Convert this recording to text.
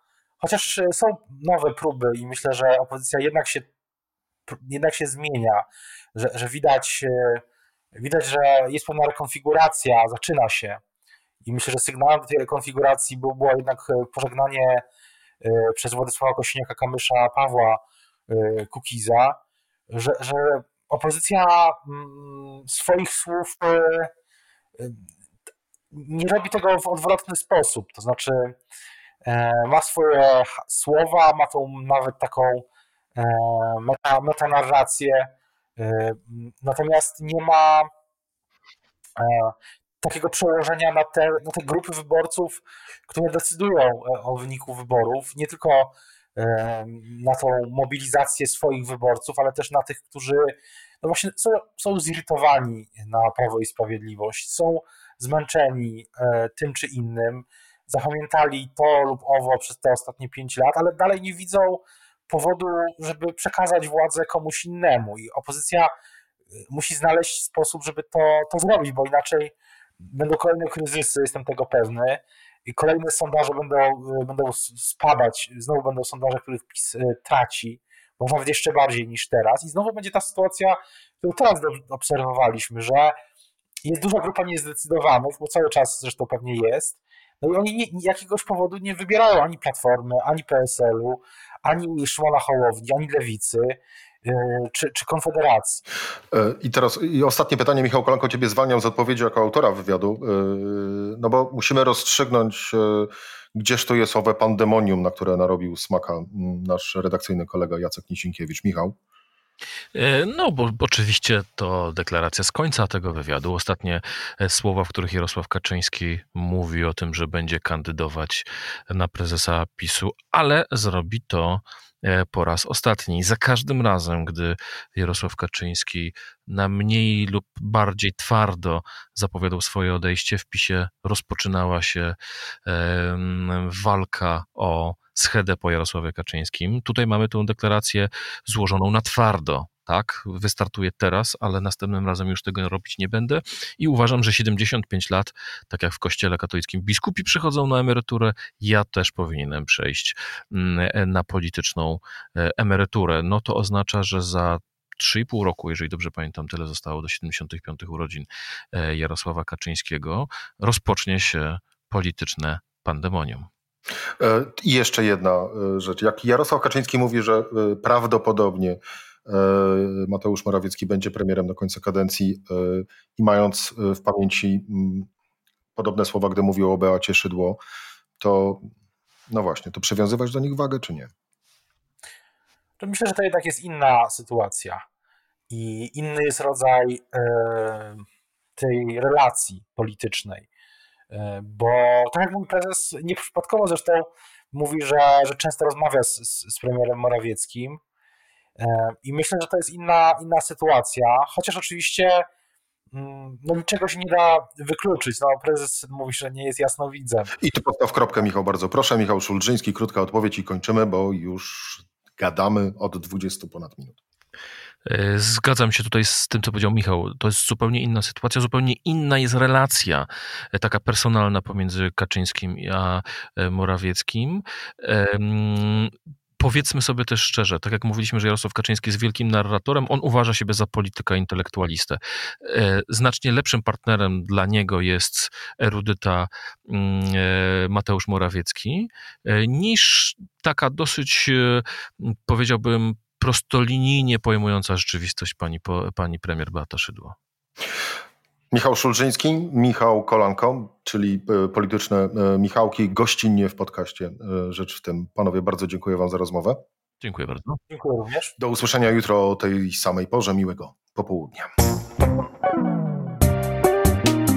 chociaż są nowe próby i myślę, że opozycja jednak się, jednak się zmienia, że, że widać, e, widać, że jest pewna rekonfiguracja, zaczyna się. I myślę, że sygnałem do tej rekonfiguracji było, było jednak pożegnanie e, przez Władysława Kosiniaka-Kamysza Pawła Kukiza, że, że opozycja mm, swoich słów e, e, nie robi tego w odwrotny sposób. To znaczy, e, ma swoje słowa, ma tą nawet taką meta, metanarrację, natomiast nie ma takiego przełożenia na te, na te grupy wyborców, które decydują o wyniku wyborów. Nie tylko na tą mobilizację swoich wyborców, ale też na tych, którzy no właśnie są, są zirytowani na Prawo i Sprawiedliwość, są zmęczeni e, tym czy innym, zapamiętali to lub owo przez te ostatnie pięć lat, ale dalej nie widzą powodu, żeby przekazać władzę komuś innemu. I opozycja e, musi znaleźć sposób, żeby to, to zrobić, bo inaczej będą kolejne kryzysy, jestem tego pewny, i kolejne sondaże będą, e, będą spadać, znowu będą sondaże, których PiS e, traci, może nawet jeszcze bardziej niż teraz. I znowu będzie ta sytuacja, którą teraz obserwowaliśmy, że jest duża grupa niezdecydowanych, bo cały czas zresztą pewnie jest, no i oni nie, jakiegoś powodu nie wybierają ani Platformy, ani PSL-u, ani Szymona Hołowni, ani Lewicy. E, czy, czy Konfederacji. E, I teraz i ostatnie pytanie, Michał Kolanko, ciebie zwalniam z odpowiedzi jako autora wywiadu, e, no bo musimy rozstrzygnąć, gdzież to jest owe pandemonium, na które narobił smaka nasz redakcyjny kolega Jacek Nisinkiewicz. Michał? No, bo oczywiście to deklaracja z końca tego wywiadu. Ostatnie słowa, w których Jarosław Kaczyński mówi o tym, że będzie kandydować na prezesa PiSu, ale zrobi to po raz ostatni. Za każdym razem, gdy Jarosław Kaczyński na mniej lub bardziej twardo zapowiadał swoje odejście, w PiSie rozpoczynała się walka o schedę po Jarosławie Kaczyńskim. Tutaj mamy tę deklarację złożoną na twardo. Tak, wystartuję teraz, ale następnym razem już tego robić nie będę. I uważam, że 75 lat, tak jak w Kościele katolickim biskupi przychodzą na emeryturę, ja też powinienem przejść mm, na polityczną e, emeryturę. No to oznacza, że za 3,5 roku, jeżeli dobrze pamiętam, tyle zostało do 75 urodzin e, Jarosława Kaczyńskiego, rozpocznie się polityczne pandemonium. E, I jeszcze jedna rzecz. Jak Jarosław Kaczyński mówi, że prawdopodobnie Mateusz Morawiecki będzie premierem do końca kadencji i mając w pamięci mm, podobne słowa, gdy mówił o Beacie Szydło, to no właśnie, to przywiązywać do nich wagę, czy nie? To myślę, że to jednak jest inna sytuacja i inny jest rodzaj tej relacji politycznej. E, bo tak jak mój prezes, nieprzypadkowo zresztą mówi, że, że często rozmawia z, z, premierem Morawieckim e, i myślę, że to jest inna, inna sytuacja, chociaż oczywiście mm, no niczego się nie da wykluczyć. No, prezes mówi, że nie jest jasnowidzem. I tu postaw kropkę, Michał, bardzo proszę. Michał Szulżyński, krótka odpowiedź i kończymy, bo już gadamy od 20 ponad minut. E, zgadzam się tutaj z tym, co powiedział Michał. To jest zupełnie inna sytuacja, zupełnie inna jest relacja e, taka personalna pomiędzy Kaczyńskim a e, Morawieckim powiedzmy sobie też szczerze, tak jak mówiliśmy, że Jarosław Kaczyński jest wielkim narratorem, on uważa siebie za polityka intelektualistę. Znacznie lepszym partnerem dla niego jest erudyta mm, Mateusz Morawiecki, niż taka dosyć, powiedziałbym, prostolinijnie pojmująca rzeczywistość pani, pani premier Beata Szydło. Michał Szulżyński, Michał Kolanko, czyli e, polityczne e, Michałki, gościnnie w podcaście e, Rzecz w tym. Panowie, bardzo dziękuję wam za rozmowę. Dziękuję bardzo. Dziękuję również. Do usłyszenia jutro o tej samej porze. Miłego popołudnia.